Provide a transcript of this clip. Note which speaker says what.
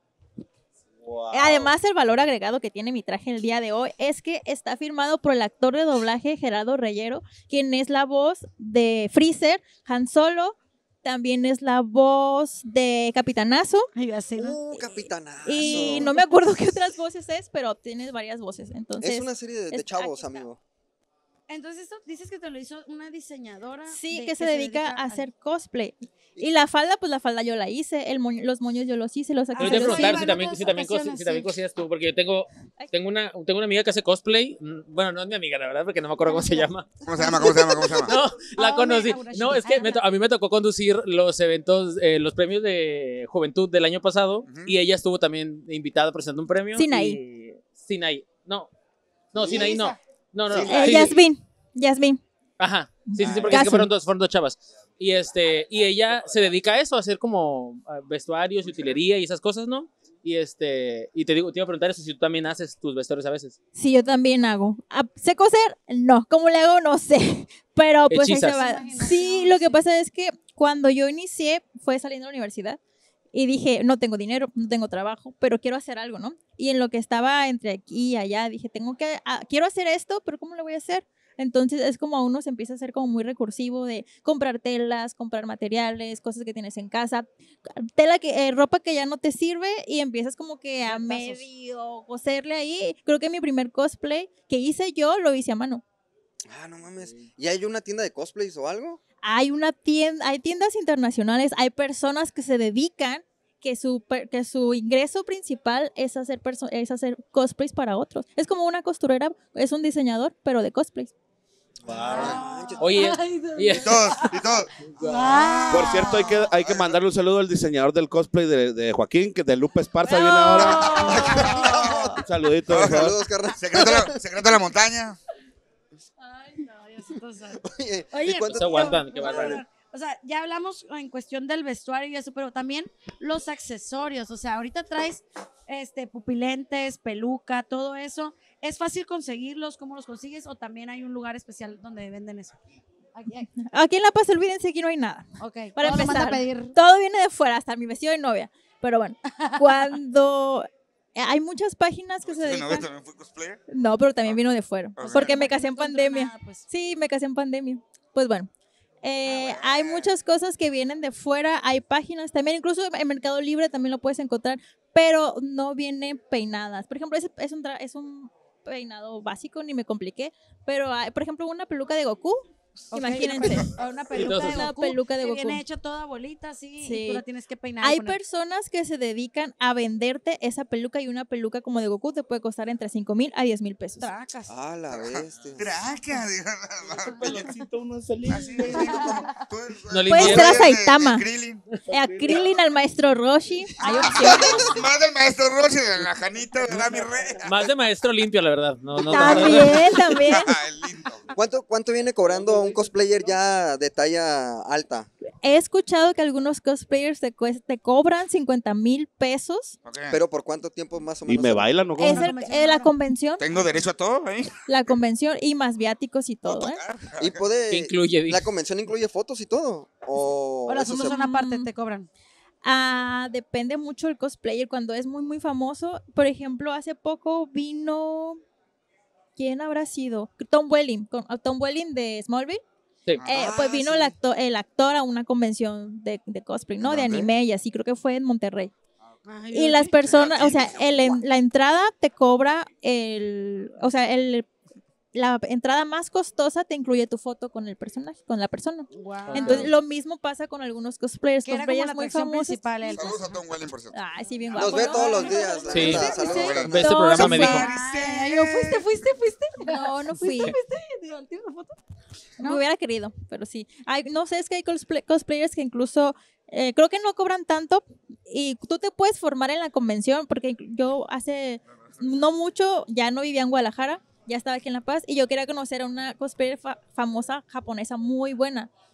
Speaker 1: Wow.
Speaker 2: Además, el valor agregado que tiene mi traje el día de hoy es que está firmado por el actor de doblaje Gerardo Reyero, quien es la voz de Freezer, Han Solo, también es la voz de Capitanazo
Speaker 3: Ay.
Speaker 4: Uh, capitanazo.
Speaker 2: y no me acuerdo qué otras voces es, pero tiene varias voces. Entonces,
Speaker 4: Es una serie de, chavos, amigo.
Speaker 3: Entonces, esto dices que te lo hizo una diseñadora.
Speaker 2: sí,
Speaker 3: de-
Speaker 2: que se dedica a
Speaker 3: al-
Speaker 2: hacer cosplay. Y la falda, pues la falda yo la hice, el moño- los moños yo los hice, los
Speaker 5: Yo te iba a
Speaker 2: accesorios.
Speaker 5: preguntar
Speaker 3: sí,
Speaker 5: si también, si también, cosi- si también
Speaker 3: sí.
Speaker 5: cosías tú, porque yo tengo, tengo, una, tengo una amiga que hace cosplay. mm, Bueno, no es mi amiga, la verdad, porque no me acuerdo cómo se llama.
Speaker 6: ¿Cómo se llama? ¿Cómo se llama? ¿Cómo se llama?
Speaker 5: No, la
Speaker 3: Ah,
Speaker 5: conocí. No, es que
Speaker 3: Ah,
Speaker 5: me to- a mí me tocó conducir los eventos, eh, los premios de juventud del año pasado
Speaker 6: Ujú.
Speaker 5: y ella estuvo también invitada presentando un premio.
Speaker 2: Sinaí.
Speaker 5: y- Sinaí. No, no, Sinaí no. No, no, no.
Speaker 2: Eh,
Speaker 5: Sí, sí.
Speaker 2: Yasmín, Yasmín.
Speaker 5: Ajá, sí, sí, sí, porque es que fueron dos, fueron dos chavas. Y este, y ella se dedica a eso, a hacer como ah, vestuarios y utilería y esas cosas, ¿no? Y este, y te digo, te iba a preguntar eso si tú también haces tus vestuarios a veces.
Speaker 2: Sí, yo también hago. Ah, ¿Sé coser? No. ¿Cómo le hago? No sé. Pero pues ahí se
Speaker 5: Hechizas.
Speaker 2: va. Sí, lo que pasa es que cuando yo inicié fue saliendo de la universidad y dije, no tengo dinero, no tengo trabajo, pero quiero hacer algo, ¿no? Y en lo que estaba entre aquí y allá, dije, tengo que, ah, quiero hacer esto, pero ¿cómo lo voy a hacer? Entonces es como uno se empieza a hacer como muy recursivo de comprar telas, comprar materiales, cosas que tienes en casa, tela que, eh, ropa que ya no te sirve y empiezas como que a medio coserle ahí. Creo que mi primer cosplay que hice yo lo hice a mano.
Speaker 4: Ah, no mames. ¿Y hay una tienda de cosplays o algo?
Speaker 2: Hay una tienda, hay tiendas internacionales, hay personas que se dedican que su, que su ingreso principal es hacer, perso- es hacer cosplays para otros. Es como una costurera, es un diseñador, pero de cosplays.
Speaker 5: Oye, y-
Speaker 6: Y todos, y todos.
Speaker 1: Por cierto, hay que, hay que mandarle un saludo al diseñador del cosplay de, de Joaquín, que de Lupe Esparza viene ahora. Un saludito, favor.
Speaker 4: Saludos.
Speaker 6: Secreto la, secreto de la montaña.
Speaker 4: Oye,
Speaker 3: Oye,
Speaker 4: ¿y cuánto
Speaker 5: se aguantan, qué bárbaro.
Speaker 3: O sea, ya hablamos en cuestión del vestuario y eso, pero también los accesorios. O sea, ahorita traes este pupilentes, peluca, todo eso. ¿Es fácil conseguirlos? ¿Cómo los consigues? ¿O también hay un lugar especial donde venden eso? Aquí, aquí.
Speaker 2: Aquí en La Paz, olvídense que aquí no hay nada.
Speaker 3: Ok.
Speaker 2: Para
Speaker 3: Todo
Speaker 2: empezar,
Speaker 3: a pedir.
Speaker 2: todo viene de fuera, hasta mi vestido de novia. Pero bueno, cuando hay muchas páginas que se
Speaker 6: ¿Tu novia
Speaker 2: dedican.
Speaker 6: también fue cosplayer?
Speaker 2: No, pero también vino de fuera.
Speaker 6: Ok.
Speaker 2: Porque me casé en pandemia.
Speaker 3: nada, pues.
Speaker 2: Sí, me casé en pandemia. Pues bueno, Eh, hay muchas cosas que vienen de fuera, hay páginas también, incluso en Mercado Libre también lo puedes encontrar, pero no vienen peinadas. Por ejemplo, ese es un, es un peinado básico, ni me compliqué, pero hay, por ejemplo, una peluca de Goku, Imagínense.
Speaker 3: Una peluca de
Speaker 2: Una
Speaker 3: Goku.
Speaker 2: peluca de
Speaker 3: que
Speaker 2: Goku.
Speaker 3: viene hecha toda bolita así y
Speaker 2: Sí.
Speaker 3: tú la tienes que peinar.
Speaker 2: Hay personas que se dedican a venderte esa peluca y una peluca como de Goku te puede costar entre 5 mil a 10 mil pesos.
Speaker 3: Tracas.
Speaker 4: Ah, la bestia.
Speaker 6: Traca,
Speaker 1: Un peloncito, uno feliz.
Speaker 5: No le
Speaker 2: Puede ser a
Speaker 5: inviertes.
Speaker 2: Saitama.
Speaker 6: Krillin.
Speaker 2: A Krillin, al maestro Roshi. Hay opciones.
Speaker 6: Más del maestro Roshi de la Janita, ¿verdad, mi rey?
Speaker 5: Más de maestro limpio, la verdad. No, no,
Speaker 2: También, también.
Speaker 4: ¿Cuánto, ¿Cuánto viene cobrando un cosplayer ya de talla alta?
Speaker 2: He escuchado que algunos cosplayers te, cobran 50 mil pesos.
Speaker 4: Pero ¿por cuánto tiempo más o
Speaker 1: Y
Speaker 4: menos?
Speaker 1: me bailan, ¿no?
Speaker 2: Es el- eh, la convención,
Speaker 6: Tengo derecho a todo, ¿eh?
Speaker 2: la convención y más viáticos y todo, ¿eh?
Speaker 4: ¿Y puede,
Speaker 5: ¿Qué incluye?
Speaker 4: ¿La convención incluye fotos y todo? ¿O
Speaker 3: O las son aparte, te cobran.
Speaker 2: Ah, depende mucho del cosplayer. Cuando es muy, muy famoso, por ejemplo, hace poco vino. ¿Quién habrá sido? Tom Welling, con- Tom Welling de Smallville.
Speaker 5: Sí.
Speaker 2: Eh, pues vino el, actor, el actor a una convención de, de cosplay, ¿no? De anime y así, creo que fue en Monterrey.
Speaker 3: Ay,
Speaker 2: Y las personas, o sea, el, la entrada te cobra el, o sea, el, la entrada más costosa te incluye tu foto con el personaje, con la persona. Entonces, lo mismo pasa con algunos cosplayers,
Speaker 3: que era como
Speaker 2: cosplayers
Speaker 3: la
Speaker 2: muy famosos.
Speaker 3: principal. El
Speaker 6: Saludos a Tom Welling, por cierto.
Speaker 2: Ay, sí, bien
Speaker 4: Nos
Speaker 2: guapo.
Speaker 4: ve
Speaker 2: ¿no?
Speaker 4: todos los días, la
Speaker 5: Sí. Ve este programa, me dijo.
Speaker 3: Ay, yo, ¿Fuiste, fuiste, fuiste?
Speaker 2: No, no fui.
Speaker 3: ¿tienes la foto?
Speaker 2: Me hubiera querido, pero sí. Hay, no sé, es que hay cosplay- cosplayers que incluso eh, creo que no cobran tanto y tú te puedes formar en la convención porque yo hace no mucho ya no vivía en Guadalajara, ya estaba aquí en La Paz y yo quería conocer a una cosplayer fa- famosa japonesa muy buena.